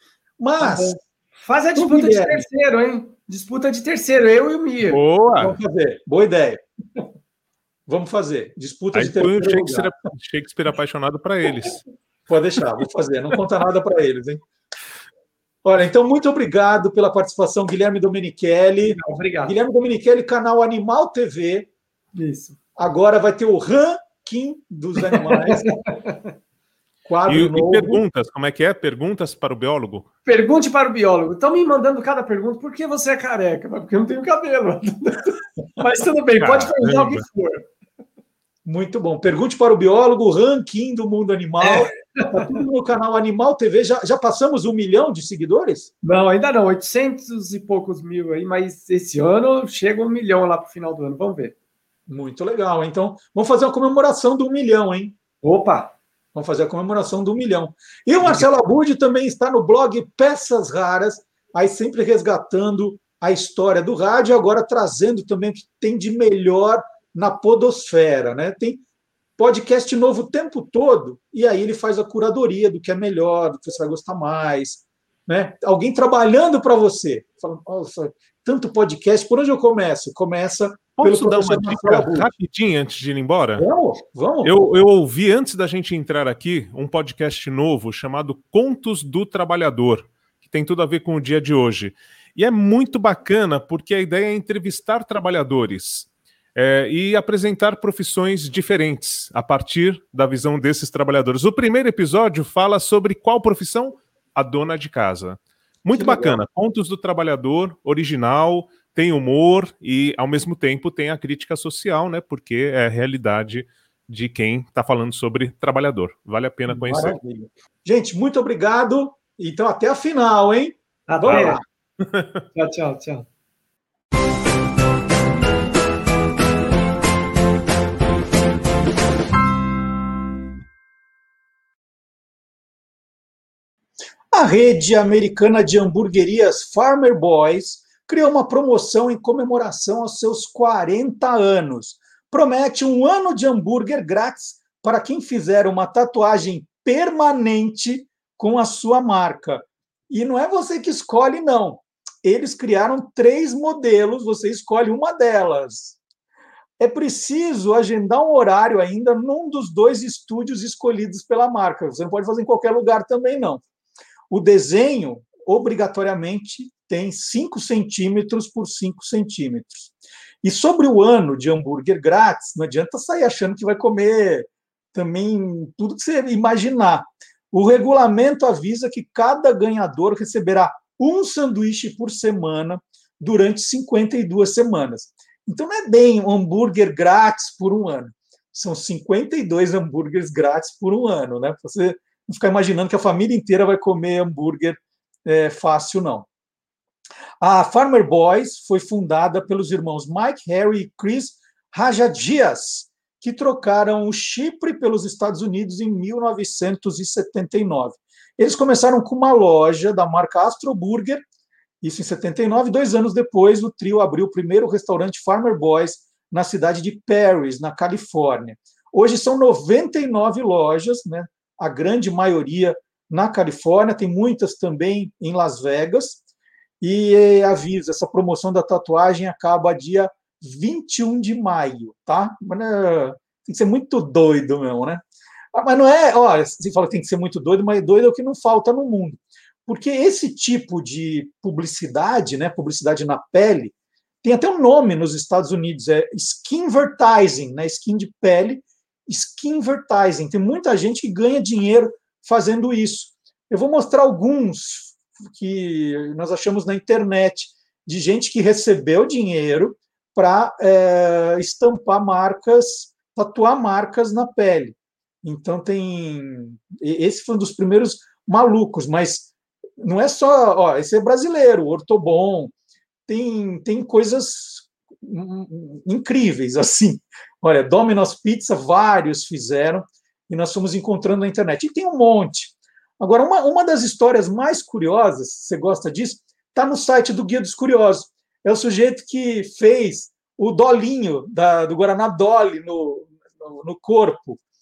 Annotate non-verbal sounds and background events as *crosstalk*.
Mas, Tá. Faz a disputa de terceiro, hein? Disputa de terceiro, eu e o Mir. Boa! vamos fazer. Boa ideia. Vamos fazer. Disputa Aí de põe o terceiro Shakespeare. Shakespeare apaixonado para eles. Pode deixar, vou fazer. Não conta nada para eles, hein? Olha, então, muito obrigado pela participação, Guilherme Domenichelli. Obrigado. Guilherme Domenichelli, canal Animal TV. Isso. Agora vai ter o ranking dos animais. *laughs* Quadro E, e perguntas, como é que é? Perguntas para o biólogo? Pergunte para o biólogo. Estão me mandando cada pergunta. Por que você é careca? Porque eu não tenho cabelo. *laughs* Mas tudo bem, pode perguntar o que for. Muito bom. Pergunte para o biólogo, ranking do mundo animal. É. Tá tudo no canal Animal TV. Já, já passamos um milhão de seguidores? Não, ainda não. 800 e poucos mil aí, mas esse ano chega um milhão lá para o final do ano. Vamos ver. Muito legal. Então, vamos fazer uma comemoração do um milhão, hein? Opa! Vamos fazer a comemoração do milhão. E o Marcelo Abud também está no blog Peças Raras, aí sempre resgatando a história do rádio, agora trazendo também o que tem de melhor na podosfera, né? Tem podcast novo o tempo todo, e aí ele faz a curadoria do que é melhor, do que você vai gostar mais, né? Alguém trabalhando para você. Fala, nossa, tanto podcast, por onde eu começo? Começa Posso dar uma dica rapidinho antes de ir embora? Vamos, vamos. Eu, eu ouvi antes da gente entrar aqui um podcast novo chamado Contos do Trabalhador, que tem tudo a ver com o dia de hoje. E é muito bacana porque a ideia é entrevistar trabalhadores é, e apresentar profissões diferentes a partir da visão desses trabalhadores. O primeiro episódio fala sobre qual profissão? A dona de casa. Muito Que legal. bacana. Contos do Trabalhador, original, tem humor e, ao mesmo tempo, tem a crítica social, né? Porque é a realidade de quem está falando sobre trabalhador. Vale a pena conhecer. Maravilha. Gente, muito obrigado. Então, até a final, hein? Lá. *laughs* Tchau, tchau, tchau. A rede americana de hamburguerias Farmer Boys criou uma promoção em comemoração aos seus 40 anos. Promete um ano de hambúrguer grátis para quem fizer uma tatuagem permanente com a sua marca. E não é você que escolhe, não. Eles criaram três modelos, você escolhe uma delas. É preciso agendar um horário ainda num dos dois estúdios escolhidos pela marca. Você não pode fazer em qualquer lugar também, não. O desenho, obrigatoriamente, tem 5 centímetros por 5 centímetros. E sobre o ano de hambúrguer grátis, não adianta sair achando que vai comer também tudo que você imaginar. O regulamento avisa que cada ganhador receberá um sanduíche por semana durante 52 semanas. Então não é bem um hambúrguer grátis por um ano. São 52 hambúrgueres grátis por um ano, né? Você não ficar imaginando que a família inteira vai comer hambúrguer é, fácil, não. A Farmer Boys foi fundada pelos irmãos Mike, Harry e Chris Rajadias, que trocaram o Chipre pelos Estados Unidos em 1979. Eles começaram com uma loja da marca Astro Burger, isso em 79. Dois anos depois, o trio abriu o primeiro restaurante Farmer Boys na cidade de Paris, na Califórnia. Hoje são 99 lojas, né? A grande maioria na Califórnia, tem muitas também em Las Vegas. E aviso, essa promoção da tatuagem acaba dia 21 de maio, tá? Né, tem que ser muito doido mesmo, né? Ah, Mas não é, olha, você fala que tem que ser muito doido, mas doido é o que não falta no mundo. Porque esse tipo de publicidade, né, publicidade na pele, Tem até um nome nos Estados Unidos, é skinvertising, né? Skin de pele, skinvertising. Tem muita gente que ganha dinheiro fazendo isso. Eu vou mostrar alguns que nós achamos na internet de gente que recebeu dinheiro para é, estampar marcas, tatuar marcas na pele. Então tem. Esse foi um dos primeiros malucos, mas não é só. Ó, esse é brasileiro, Ortobon. Tem, tem coisas incríveis *laughs* assim. Olha, Domino's Pizza, vários fizeram, e nós fomos encontrando na internet. E tem um monte. Agora, uma, uma das histórias mais curiosas, você gosta disso, está no site do Guia dos Curiosos. É o sujeito que fez o dolinho da, do Guaraná Dolly no, no, no corpo.